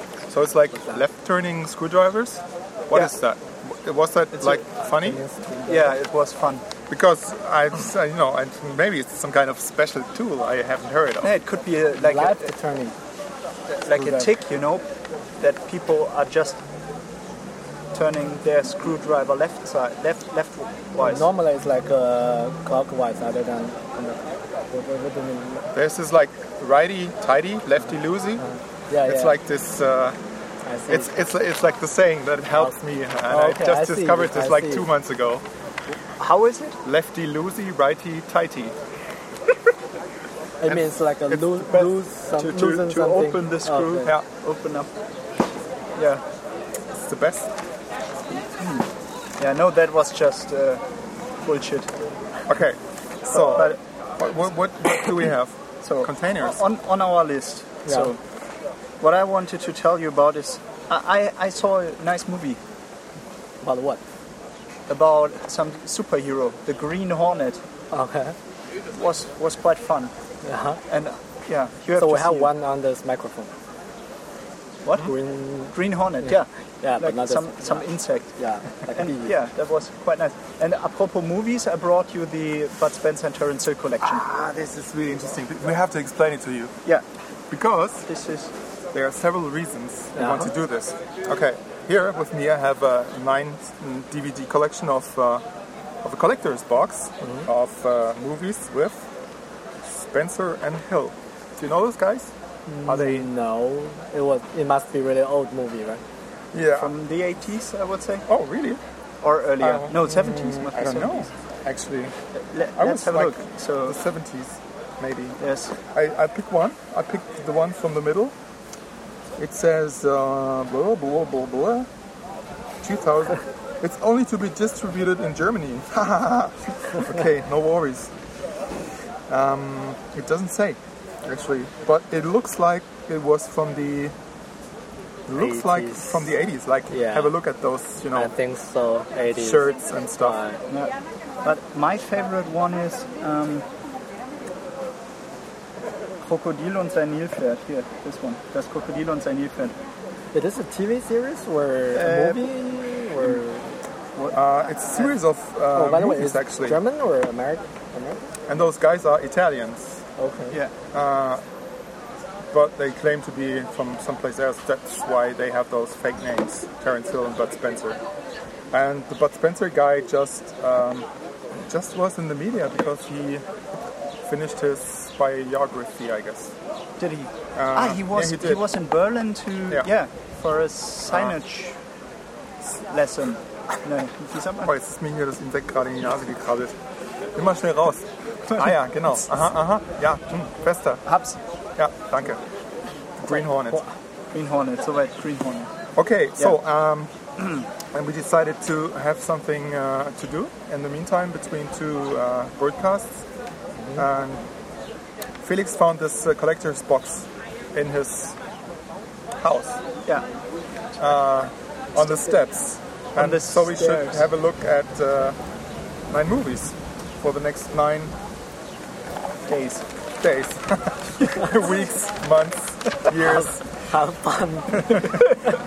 So it's like left turning screwdrivers. What Yeah. is that? Was that like funny? Yeah, it was fun. Because I, I- you know, I, maybe it's some kind of special tool I haven't heard of. Yeah, it could be a, like a, Life attorney. like a tick, you know, that people are just turning their screwdriver left side, left leftwise. Normally it's like uh, clockwise other than kind of, what, what, what do you mean? There's this like righty tighty, lefty loosey. Yeah, It's Uh, yeah. like this. Uh, I see. It's, it's, it's like the saying that helps me, and Okay, I just I see, discovered this I like see. two months ago. How is it? Lefty loosey, righty tighty. it means like a it's loo- the best lose some, To, to, loosen to something. open the screw, Okay. yeah, open up. Yeah, It's the best. yeah. No, that was just uh, bullshit. Okay, so But- what, what, what, what do we have? So Containers. on on our list. Yeah. So what I wanted to tell you about is I, I I saw a nice movie But what? about some superhero, the Green Hornet. Okay. was was quite fun. Uh-huh. And uh, yeah, you have So to we have see it. one on this microphone. What? Green. Green hornet, yeah. Yeah, like but not some this. some insect. Yeah. Like And bee. yeah, that was quite nice. And apropos movies, I brought you the Bud Spencer and Terence Hill collection. Ah, this is really interesting. We have to explain it to you Yeah, because this is there are several reasons we Yeah. want to do this. Okay, here with me I have a nine DVD collection of uh, of a collector's box of uh, movies with Spencer and Hill. Do you know those guys? Are they No, it was. It must be really old movie, right? Yeah. from the 80s, I would say, oh, really? or earlier. Uh, no, 70s. must be I don't 70s. know. Actually, Let, I us was have a like look. the So 70s, maybe. yes, I, I picked one. I picked the one from the middle. It says uh, blah blah blah blah. 2000. it's only to be distributed in Germany. okay, no worries. Um, it doesn't say, actually, but it looks like it was from the. Looks like 80s. from the 80s. Like, Yeah. have a look at those, you I know, think so. 80s. shirts and stuff. Uh, yeah. but my favorite one is um, Krokodil und sein Nilpferd. Here, this one. Das Krokodil und sein Nilpferd. Is this a TV series or a Uh, movie or? Uh, it's a series of uh, oh, by the way, movies is actually, German or American? American? and those guys are Italians, Okay. Yeah. but they claim to be from someplace else. That's why they have those fake names, Terence Hill and Bud Spencer. And the Bud Spencer guy just um, just was in the media because he finished his biography, I guess. Did he? ah, he was. Uh, yeah, he he, did. was in Berlin to yeah, Yeah. for a signage Uh, lesson. Nein, wie sagt Oh, man? jetzt ist mir hier das Insekt gerade in die Nase gekrabbelt. Immer schnell raus. Ah ja, genau. Aha, aha. Ja, hm, fester. Hubs. Ja, danke. Green Hornet. Green Hornet, soweit Green Hornet. Okay, so um, and we decided to have something uh, to do in the meantime between two uh, broadcasts. Mm-hmm. And Felix found this uh, collector's box in his house Yeah. on the steps. And the so we should stairs. have a look at uh, nine movies for the next nine Days. days, weeks, months, years. Have fun.